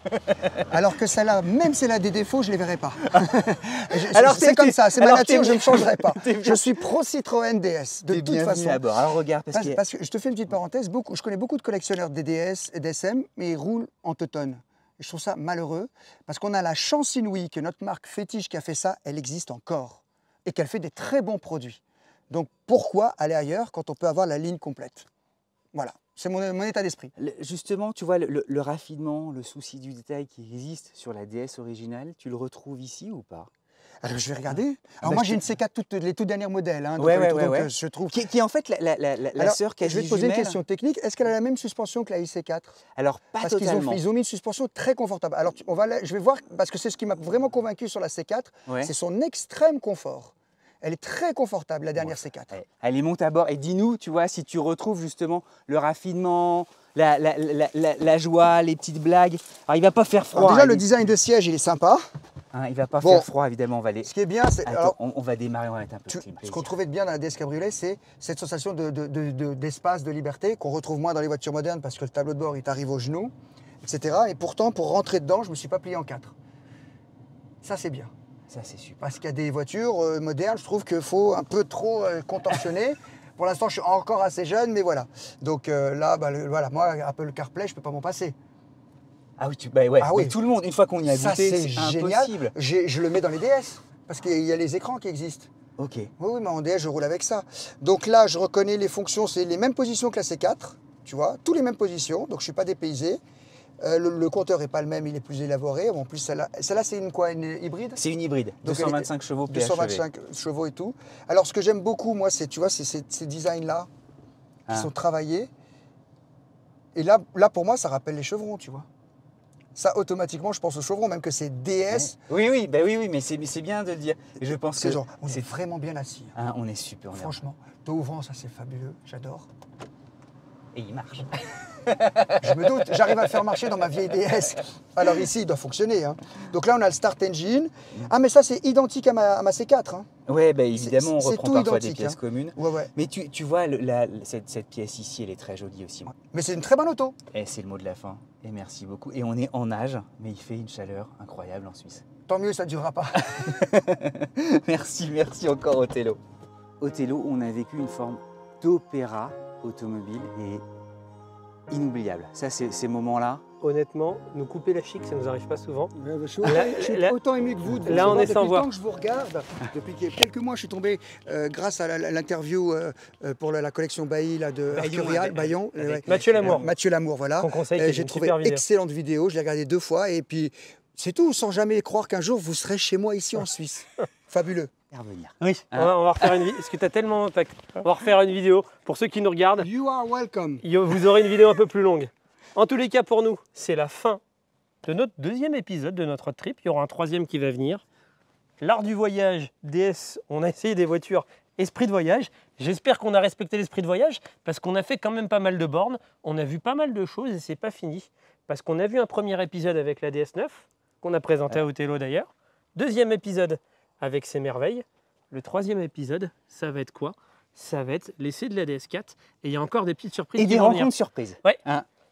Alors que celle-là, même si elle a des défauts, je ne les verrai pas. Alors, c'est comme ça, c'est ma nature, je ne changerai pas. Je suis pro Citroën DS, de toute façon. à bord. Alors regarde, parce, Parce, que... parce que je te fais une petite parenthèse, beaucoup, je connais beaucoup de collectionneurs de DS et d'SM, mais ils roulent en teutonne. Je trouve ça malheureux, parce qu'on a la chance inouïe que notre marque fétiche qui a fait ça, elle existe encore, et qu'elle fait des très bons produits. Donc pourquoi aller ailleurs quand on peut avoir la ligne complète? Voilà, c'est mon, état d'esprit. Justement, tu vois, le- le raffinement, le souci du détail qui existe sur la DS originale, tu le retrouves ici ou pas? Alors je vais regarder. Alors bah, moi j'ai une te- C4, toutes, les tout derniers modèles. hein, donc, Ouais, euh, ouais, donc, ouais, ouais. euh, je trouve. qui, qui est en fait la, la, la, la Alors, sœur quasi je vais te poser une question technique. Est-ce qu'elle a la même suspension que la IC4 Alors, pas Parce qu'ils ont, totalement. ils ont mis une suspension très confortable. Alors, on va, je vais voir, parce que c'est ce qui m'a vraiment convaincu sur la C4, Ouais. c'est son extrême confort. Elle est très confortable, la dernière C4. Ouais. Allez, monte à bord et dis-nous, tu vois, si tu retrouves justement le raffinement, la, la, la, la- la joie, les petites blagues. Alors, il va pas faire froid. Alors, déjà, hein, le il- design de siège, il est sympa. Hein, il va pas Bon. faire froid, évidemment. On va aller. Ce qui est bien, c'est. On, on va démarrer, on va mettre un peu tu- de ce qu'on trouvait de bien dans la DS Cabriolet, c'est cette sensation de- de- de- de- d'espace, de, liberté, qu'on retrouve moins dans les voitures modernes parce que le tableau de bord, il t'arrive aux genoux, etc. Et pourtant, pour rentrer dedans, je ne me suis pas plié en quatre. Ça, c'est bien. Ça, c'est super. Parce qu'il y a des voitures euh, modernes, je trouve qu'il faut un peu trop euh, contorsionner. Pour l'instant, je suis encore assez jeune, mais voilà. Donc euh, là, bah, le- voilà, moi, Apple CarPlay, je ne peux pas m'en passer. Ah oui, tu, bah ouais, Ah mais oui. tout le monde, une fois qu'on y a Ça, goûté, c'est génial. Je le mets dans les DS, parce qu'il y a les écrans qui existent. Ok. Oui, oui, mais en DS, je roule avec ça. Donc là, je reconnais les fonctions, c'est les mêmes positions que la C4. tu vois, tous les mêmes positions, donc je ne suis pas dépaysé. Euh, le, le compteur n'est pas le même, il est plus élaboré. En plus, celle-là, celle-là, c'est une quoi, une hybride? C'est une hybride, Donc, elle est- 225 chevaux PHEV. 225 chevaux et tout. Alors, ce que j'aime beaucoup, moi, c'est, tu vois, c'est ces, ces designs-là qui Ah. sont travaillés. Et là, là, pour moi, ça rappelle les chevrons, tu vois. Ça, automatiquement, je pense aux chevrons, même que c'est DS. Oui, oui, bah oui, oui, mais c'est bien de le dire. Et je pense que genre, on est vraiment bien assis. hein. Ah, on est super. on Franchement, dos au vent, ça c'est fabuleux, j'adore. Et il marche. Je me doute, j'arrive à le faire marcher dans ma vieille DS. Alors ici, il doit fonctionner. hein. Donc là, on a le Start Engine. Ah, mais ça, c'est identique à ma, à ma C4. hein. Ouais, bah évidemment, on reprend tout parfois des pièces hein. communes. Ouais, ouais. Mais tu, tu vois, le- la- cette, cette pièce ici, elle est très jolie aussi. Mais c'est une très bonne auto. Et c'est le mot de la fin. Et merci beaucoup. Et on est en nage, mais il fait une chaleur incroyable en Suisse. Tant mieux, ça ne durera pas. merci, merci encore Othello. Othello, on a vécu une forme d'opéra automobile et inoubliable. Ça, c'est ces moments-là. Honnêtement, nous couper la chic, ça nous arrive pas souvent. Je suis, Là- je suis là- autant ému que vous. de vous là, on est sans depuis voix. le temps que je vous regarde. Depuis quelques mois, je suis tombé, euh, grâce à l'interview euh, euh, pour la, la collection Bailly là, de Bayon, Arcurial, Bayon. avec- euh, ouais. Mathieu Lamour. Mathieu Lamour, voilà. Euh, J'ai trouvé vidéo. excellente vidéo. Je l'ai regardée deux fois. Et puis, c'est tout, sans jamais croire qu'un jour, vous serez chez moi ici en Suisse. Fabuleux. Et revenir. Oui, Hein on, va, on va refaire une vidéo. Parce que tu as tellement. On va refaire une vidéo. Pour ceux qui nous regardent, You are welcome. vous aurez une vidéo un peu plus longue. En tous les cas, pour nous, c'est la fin de notre deuxième épisode de notre trip. Il y aura un troisième qui va venir. L'art du voyage, DS, on a essayé des voitures esprit de voyage. J'espère qu'on a respecté l'esprit de voyage parce qu'on a fait quand même pas mal de bornes. On a vu pas mal de choses et c'est pas fini. Parce qu'on a vu un premier épisode avec la DS9, qu'on a présenté à Othello d'ailleurs. Deuxième épisode avec ses merveilles. Le troisième épisode, ça va être quoi? Ça va être l'essai de la DS4. Et il y a encore des petites surprises Et qui des vont venir. rencontres surprises. Ouais. Hein,